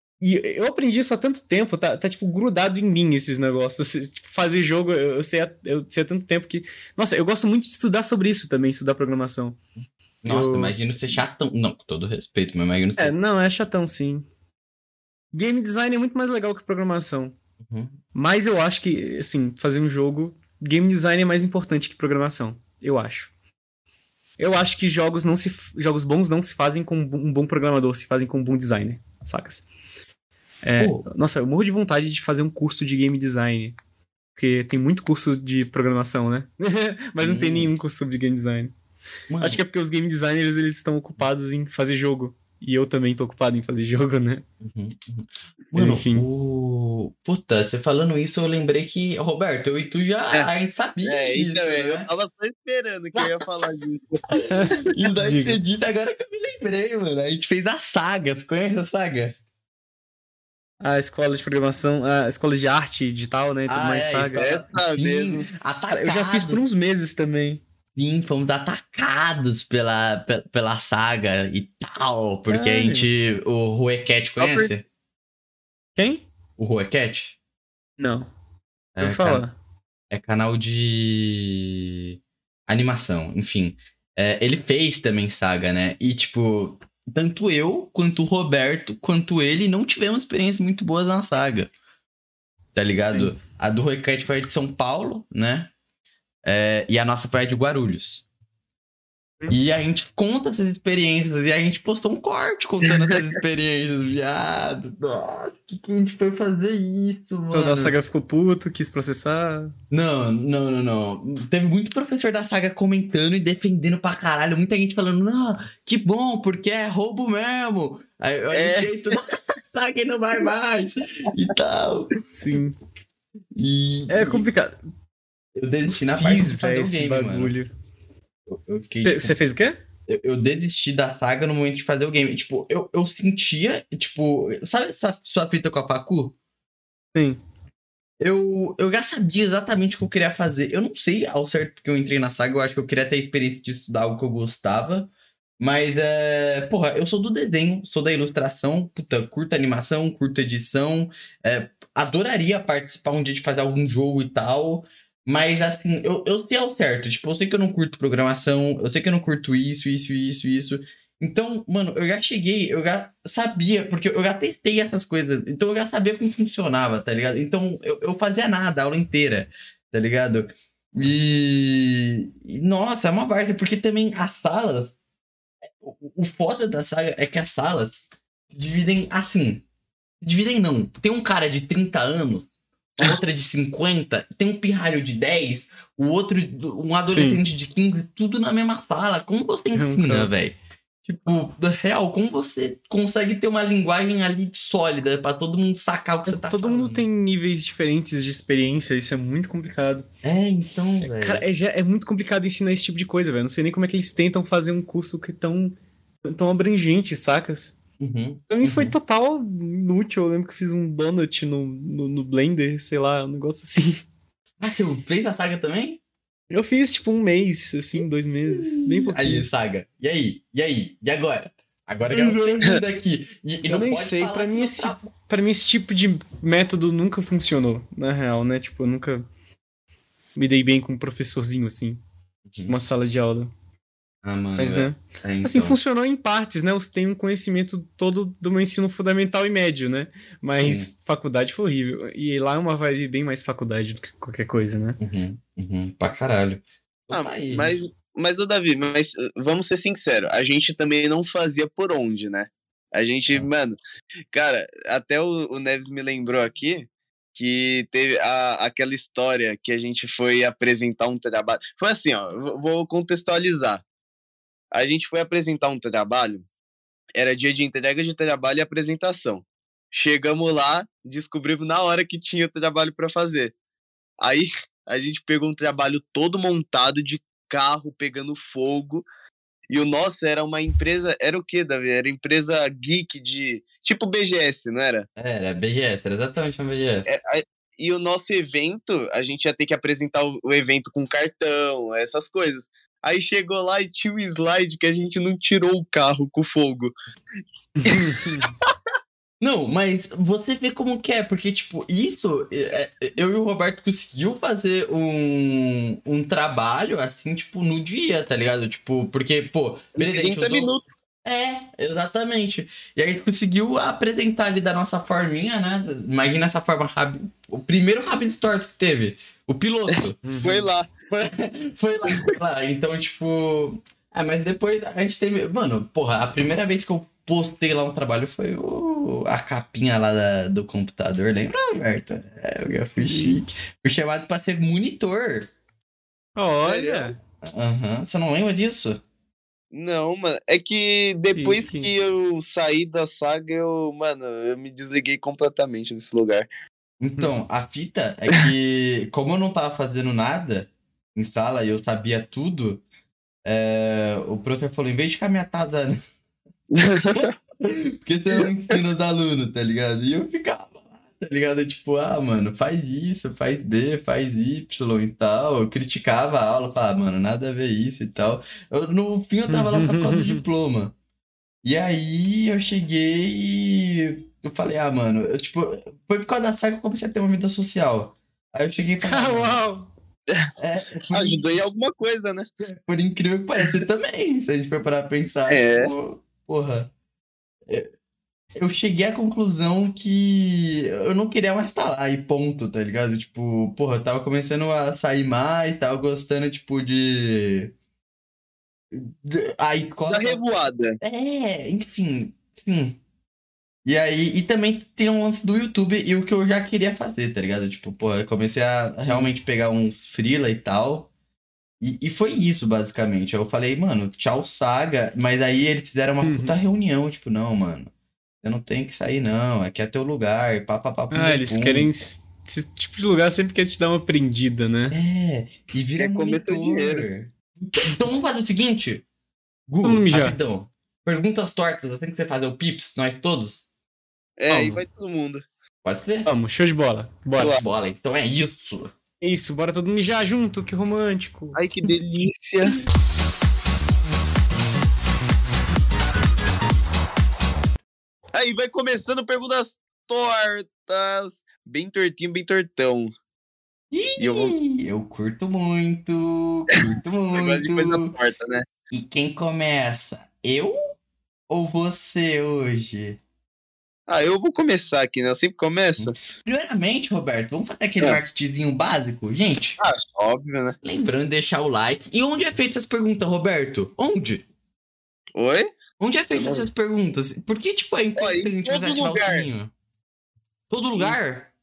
e eu aprendi isso há tanto tempo, tá, tá tipo grudado em mim esses negócios. Tipo, fazer jogo, eu sei, eu sei há tanto tempo que. Nossa, eu gosto muito de estudar sobre isso também, estudar programação. Nossa, eu... imagino ser chatão. Não, com todo respeito, mas imagino ser. É, não, é chatão sim. Game design é muito mais legal que programação. Uhum. Mas eu acho que, assim, fazer um jogo, game design é mais importante que programação. Eu acho. Eu acho que jogos não se jogos bons não se fazem com um bom programador, se fazem com um bom designer, sacas? É, Nossa, eu morro de vontade de fazer um curso de game design. Porque tem muito curso de programação, né? Mas não tem nenhum curso sobre game design. Mano. Acho que é porque os game designers eles estão ocupados em fazer jogo. E eu também tô ocupado em fazer jogo, né? Uhum, uhum. Mano, Enfim. O... Puta, você falando isso, eu lembrei que, Roberto, eu e tu já é. a gente sabia. É, disso, então, né? eu tava só esperando que eu ia falar disso. isso daí que você disse agora que eu me lembrei, mano. A gente fez a saga. Você conhece a saga? A escola de programação, a escola de arte digital, né? E tudo ah, mais é, saga. Essa mesmo. Atacado. Eu já fiz por uns meses também. Sim, fomos atacados pela, pela, pela saga e tal, porque a gente. O Ruecat conhece? Quem? O Ruecat? Não. É, falar. é canal de animação, enfim. É, ele fez também saga, né? E, tipo, tanto eu, quanto o Roberto, quanto ele, não tivemos experiências muito boas na saga. Tá ligado? Sim. A do Ruecat foi de São Paulo, né? É, e a nossa foi de Guarulhos. E a gente conta essas experiências. E a gente postou um corte contando essas experiências, viado. Nossa, que, que a gente foi fazer isso, mano? Toda a saga ficou puto, quis processar. Não, não, não, não. Teve muito professor da saga comentando e defendendo pra caralho. Muita gente falando, não, que bom, porque é roubo mesmo. Aí a é. estudar saga e não vai mais. E tal. Sim. E, é complicado. Eu desisti na parte de fazer o game, bagulho. Você fez o quê? Eu, eu, desisti da saga no momento de fazer o game. Tipo, eu, eu sentia, tipo, sabe sua, sua fita com a Pacu? Sim. Eu, eu já sabia exatamente o que eu queria fazer. Eu não sei ao certo porque eu entrei na saga, eu acho que eu queria ter a experiência de estudar algo que eu gostava. Mas, é, porra, eu sou do desenho, sou da ilustração, puta, curta animação, curta edição. É, adoraria participar um dia de fazer algum jogo e tal. Mas, assim, eu, eu sei ao certo. Tipo, eu sei que eu não curto programação, eu sei que eu não curto isso, isso, isso, isso. Então, mano, eu já cheguei, eu já sabia, porque eu já testei essas coisas. Então, eu já sabia como funcionava, tá ligado? Então, eu, eu fazia nada a aula inteira, tá ligado? E, nossa, é uma parte, porque também as salas. O, o foda da saga é que as salas se dividem assim. Se dividem não. Tem um cara de 30 anos outra de 50, tem um pirralho de 10, o outro, um adolescente Sim. de 15, tudo na mesma sala. Como você ensina, velho? Tipo, real, como você consegue ter uma linguagem ali sólida pra todo mundo sacar o que você tá Todo falando? mundo tem níveis diferentes de experiência, isso é muito complicado. É, então, velho. Cara, é, já- é muito complicado ensinar esse tipo de coisa, velho. Não sei nem como é que eles tentam fazer um curso que é tão, tão abrangente, sacas? Uhum, Pra mim foi uhum. total inútil. Eu lembro que eu fiz um donut no, no, no Blender, sei lá, um negócio assim. Ah, você fez a saga também? Eu fiz, tipo, um mês, assim, dois meses. Bem pouquinho. Aí, saga. E aí? E aí? E agora? Agora eu quero ser tudo aqui. E, e Eu nem sei, pra mim esse- tá- Pra mim, esse tipo de método nunca funcionou, na real, né? Tipo, eu nunca me dei bem com um professorzinho, assim, Uhum. uma sala de aula. Ah, mano. Mas, é- né? é, então. Assim, funcionou em partes, né? Você tem um conhecimento todo do meu ensino fundamental e médio, né? Mas faculdade foi horrível. E lá é uma vibe bem mais faculdade do que qualquer coisa, né? Uhum, uhum, pra caralho. Então Ah, tá mas, mas, ô Davi, mas uh, vamos ser sinceros, a gente também não fazia por onde, né? A gente, Ah. mano, cara, até o, o Neves me lembrou aqui que teve a, aquela história que a gente foi apresentar um trabalho. Foi assim, ó, vou contextualizar. A gente foi apresentar um trabalho, era dia de entrega de trabalho e apresentação. Chegamos lá, descobrimos na hora que tinha o trabalho para fazer. Aí a gente pegou um trabalho todo montado de carro pegando fogo. E o nosso era uma empresa. Era o quê, Davi? Era empresa geek de. Tipo BGS, não era? Era BGS, era exatamente uma BGS. É, a- e o nosso evento, a gente ia ter que apresentar o, o evento com cartão, essas coisas. Aí chegou lá e tinha um slide que a gente não tirou o carro com fogo. Não, mas você vê como que é, porque, tipo, isso, é, é, eu e o Roberto conseguiu fazer um, um trabalho, assim, tipo, no dia, tá ligado? Tipo, porque, pô, beleza, a gente 30 usou- minutos. É, exatamente. E a gente conseguiu apresentar ali da nossa forminha, né? Imagina essa forma. O primeiro Rapid Stories que teve, o piloto. Foi lá. Foi, foi lá, foi lá. Então, tipo. Ah, mas depois a gente teve. Mano, porra, a primeira vez que eu postei lá um trabalho foi o... a capinha lá da- do computador, lembra, Roberto? É, eu fui chique. Fui chamado pra ser monitor. Olha! Aham, Você não lembra disso? Não, mano. É que depois Sim, sim. que eu saí da saga, eu, mano, eu me desliguei completamente desse lugar. Então, a fita é que, como eu não tava fazendo nada em sala e eu sabia tudo, é, o professor falou: em vez de ficar me atazando, porque você não ensina os alunos, tá ligado? E eu ficava lá, tá ligado? Tipo, ah, mano, faz isso, faz B, faz Y e tal. Eu criticava a aula, falava, mano, nada a ver isso e tal. Eu, no fim, eu tava lá só por causa do diploma. E aí eu cheguei e eu falei, ah, mano, eu, tipo, foi por causa da saga que eu comecei a ter uma vida social. Aí eu cheguei e falei, ah, Uau! é, por, Ajudou em alguma coisa, né? por incrível que pareça, também, se a gente for parar pra pensar. É. tipo, porra. é, Eu cheguei à conclusão que eu não queria mais estar lá e ponto, tá ligado? Tipo, porra, eu tava começando a sair mais, tava gostando, tipo, de. de- A escola. Da revoada. É, enfim, sim. E aí, e também tem um lance do YouTube e o que eu já queria fazer, tá ligado? Tipo, pô, eu comecei a realmente pegar uns freela e tal. E, e foi isso, basicamente. Eu falei, mano, tchau, saga. Mas aí eles fizeram uma Uhum. puta reunião, tipo, não, mano. Você não tem que sair, não. Aqui é teu lugar. Pá, pá, pá, pum, Ah, eles pum. querem. Esse tipo de lugar sempre quer te dar uma prendida, né? É, e vira seu monitor. Então vamos fazer o seguinte. Google, rapidão. Perguntas tortas, assim que você fazer o Pips, nós todos? É, aí Vamos. vai todo mundo. Pode ser? Vamos, show de bola. Bora. Boa. Bola, então é isso. Isso, bora todo mundo mijar junto, que romântico. Ai, que delícia. Aí vai começando perguntas tortas. Bem tortinho, bem tortão. E eu vou- Ih, eu curto muito, curto Negócio de coisa muito. torta, né? E quem começa? Eu ou você hoje? Ah, eu vou começar aqui, né? Eu sempre começo. Primeiramente, Roberto, vamos fazer aquele É. marketingzinho básico? Gente, Óbvio, né? lembrando de deixar o like. E onde é feita essa pergunta, Roberto? Onde? Oi? Onde é feita essas perguntas? Por que, tipo, é importante todo você ativar lugar. o sininho? Todo lugar?